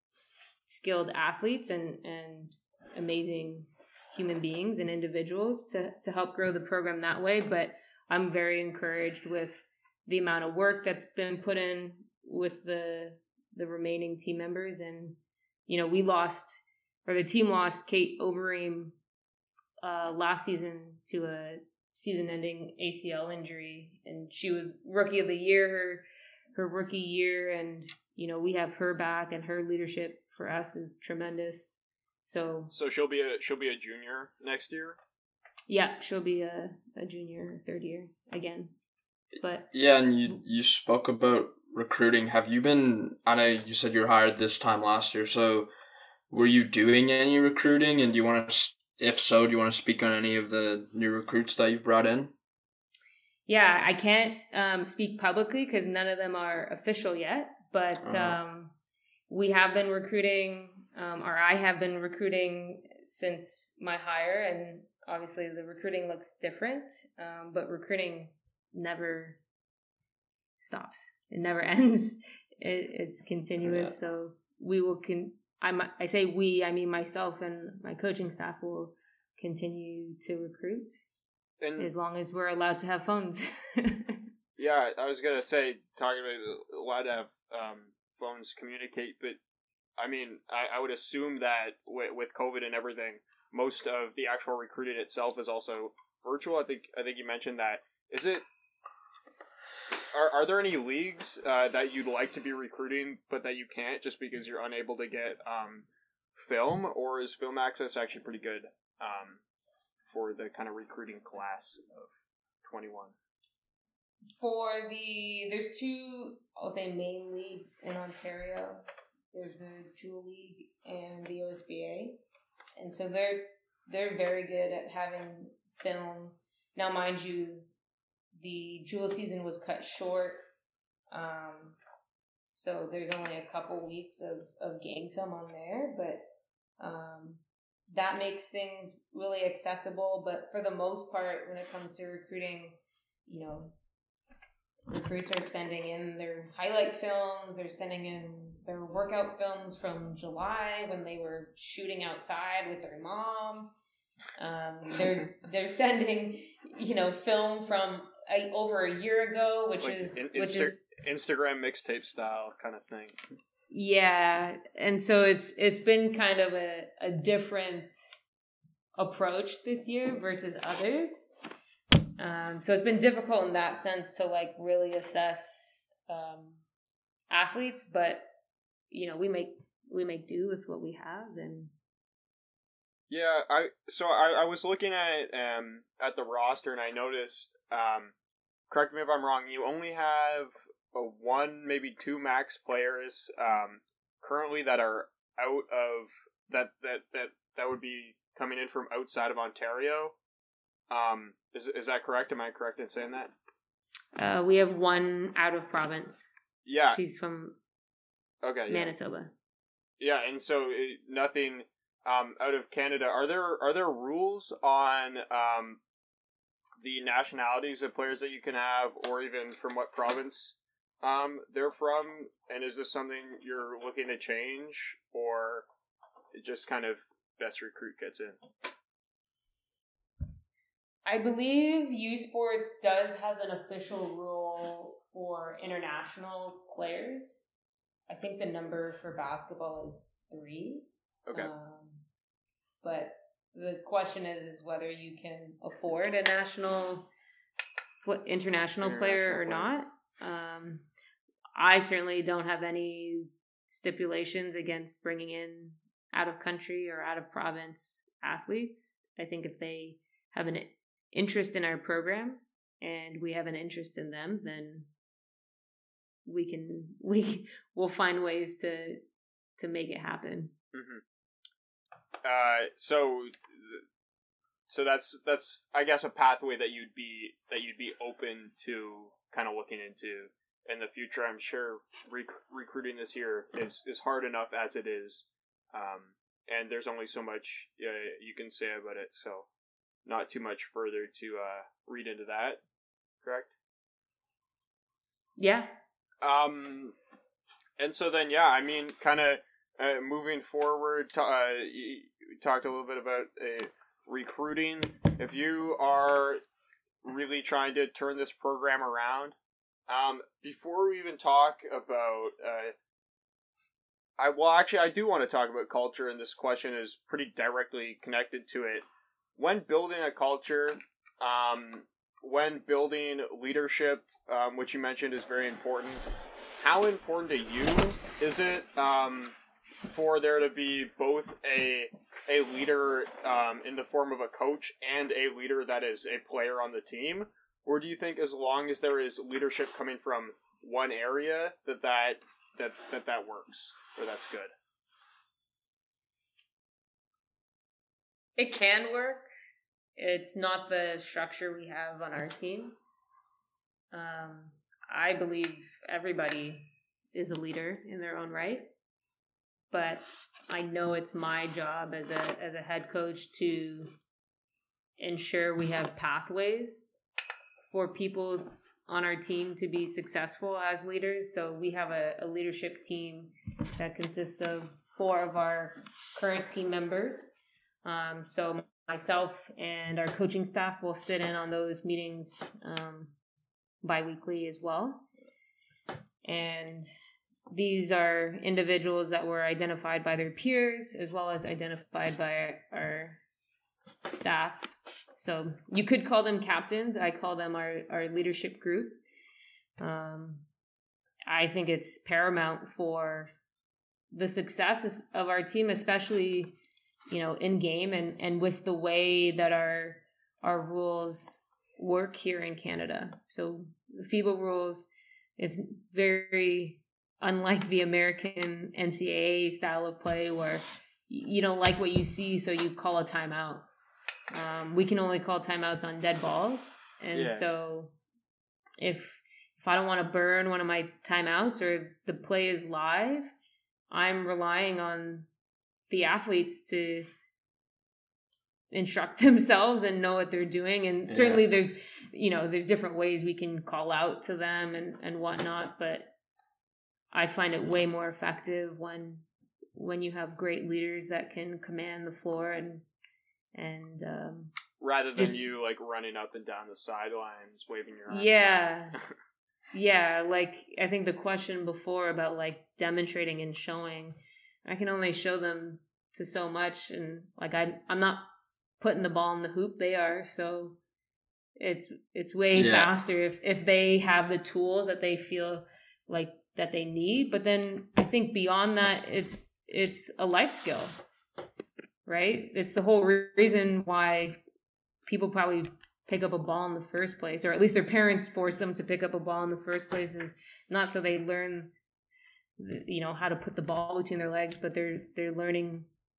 skilled athletes and and amazing human beings and individuals to to help grow the program that way. But I'm very encouraged with the amount of work that's been put in with the the remaining team members and you know we lost or the team lost Kate Overeem uh, last season to a season-ending ACL injury, and she was rookie of the year her her rookie year, and you know we have her back, and her leadership for us is tremendous. So So she'll be a she'll be a junior next year. yeah, she'll be a, a junior third year again. But Yeah, and you you spoke about recruiting. Have you been? I know you said you were hired this time last year. So, were you doing any recruiting? And do you want to? If so, do you want to speak on any of the new recruits that you've brought in? yeah, I can't um, speak publicly because none of them are official yet. But Uh-huh. um, we have been recruiting, um, or I have been recruiting since my hire, and obviously the recruiting looks different. Um, but recruiting never stops; it never ends. It, it's continuous. Yeah. So we will con. I I say we. I mean myself and my coaching staff will continue to recruit And as long as we're allowed to have phones. yeah, I was gonna say talking about allowed to have um, phones communicate, but I mean, I, I would assume that with, with COVID and everything, most of the actual recruiting itself is also virtual. I think I think you mentioned that. Is it? Are, are there any leagues uh, that you'd like to be recruiting, but that you can't just because you're unable to get um, film, or is film access actually pretty good um, for the kind of recruiting class of twenty one? For the there's two I'll say main leagues in Ontario. There's the Jewel League and the OSBA, and so they're they're very good at having film. Now, mind you, the Jewel season was cut short, um, so there's only a couple weeks of of game film on there, but um, that makes things really accessible. But for the most part, when it comes to recruiting, you know, recruits are sending in their highlight films they're sending in their workout films from july when they were shooting outside with their mom um, they're they're sending you know film from uh, over a year ago which Like is in- which Insta- is Instagram mixtape style kind of thing. yeah and so it's it's been kind of a, a different approach this year versus others um, so it's been difficult in that sense to like really assess um, athletes but you know we make we make do with what we have and Yeah, I so I, I was looking at um at the roster and I noticed um correct me if I'm wrong, you only have a one, maybe two max players um currently that are out of that that that that would be coming in from outside of Ontario. Um is is that correct? Am I correct in saying that? uh, we have one out of province Yeah. she's from Okay. Yeah. manitoba Yeah, and so it, nothing um, out of Canada. Are there are there rules on um, the nationalities of players that you can have, or even from what province um, they're from? And is this something you're looking to change, or it just kind of best recruit gets in? I believe U Sports does have an official rule for international players. I think the number for basketball is three. Okay. Um, but the question is, is whether you can afford a national, pl- international, player or International not. Um, I certainly don't have any stipulations against bringing in out of country or out of province athletes. I think if they have an interest in our program and we have an interest in them, then we can we will find ways to to make it happen. hmm Uh, so, so that's that's I guess a pathway that you'd be that you'd be open to kind of looking into in the future. I'm sure rec- recruiting this year is is hard enough as it is, um, and there's only so much uh, you can say about it. So, not too much further to uh, read into that. Correct. Yeah. Um, And so then, yeah, I mean, kind of uh, moving forward, t- uh, you talked a little bit about uh, recruiting. If you are really trying to turn this program around, um, before we even talk about, uh, I well, actually, I do want to talk about culture, and this question is pretty directly connected to it. When building a culture, um, when building leadership, um, which you mentioned is very important, how important to you is it um, for there to be both a a leader um, in the form of a coach and a leader that is a player on the team, or do you think as long as there is leadership coming from one area that that that that, that works or that's good? It can work. It's not the structure we have on our team. Um, I believe everybody is a leader in their own right, but I know it's my job as a as a head coach to ensure we have pathways for people on our team to be successful as leaders. So we have a, a leadership team that consists of four of our current team members. Um, so myself and our coaching staff will sit in on those meetings um, biweekly as well. And these are individuals that were identified by their peers as well as identified by our, our staff. So you could call them captains. I call them our, our leadership group. Um, I think it's paramount for the success of our team, especially you know in game and and with the way that our our rules work here in Canada. So the FIBA rules, it's very unlike the American NCAA style of play where you don't like what you see, so you call a timeout. Um, we can only call timeouts on dead balls, and Yeah. so if if I don't want to burn one of my timeouts or the play is live, I'm relying on the athletes to instruct themselves and know what they're doing. And Yeah. certainly there's you know, there's different ways we can call out to them and, and whatnot, but I find it way more effective when when you have great leaders that can command the floor and and um, Rather than Just- you like running up and down the sidelines, waving your arms. Yeah. yeah, like I think the question before about like demonstrating and showing, I can only show them to so much and like I I'm not putting the ball in the hoop, they are, so it's it's way Yeah. faster if if they have the tools that they feel like that they need, but then I think beyond that it's it's a life skill. Right? It's the whole re- reason why people probably pick up a ball in the first place, or at least their parents force them to pick up a ball in the first place, is not so they learn, you know, how to put the ball between their legs, but they're they're learning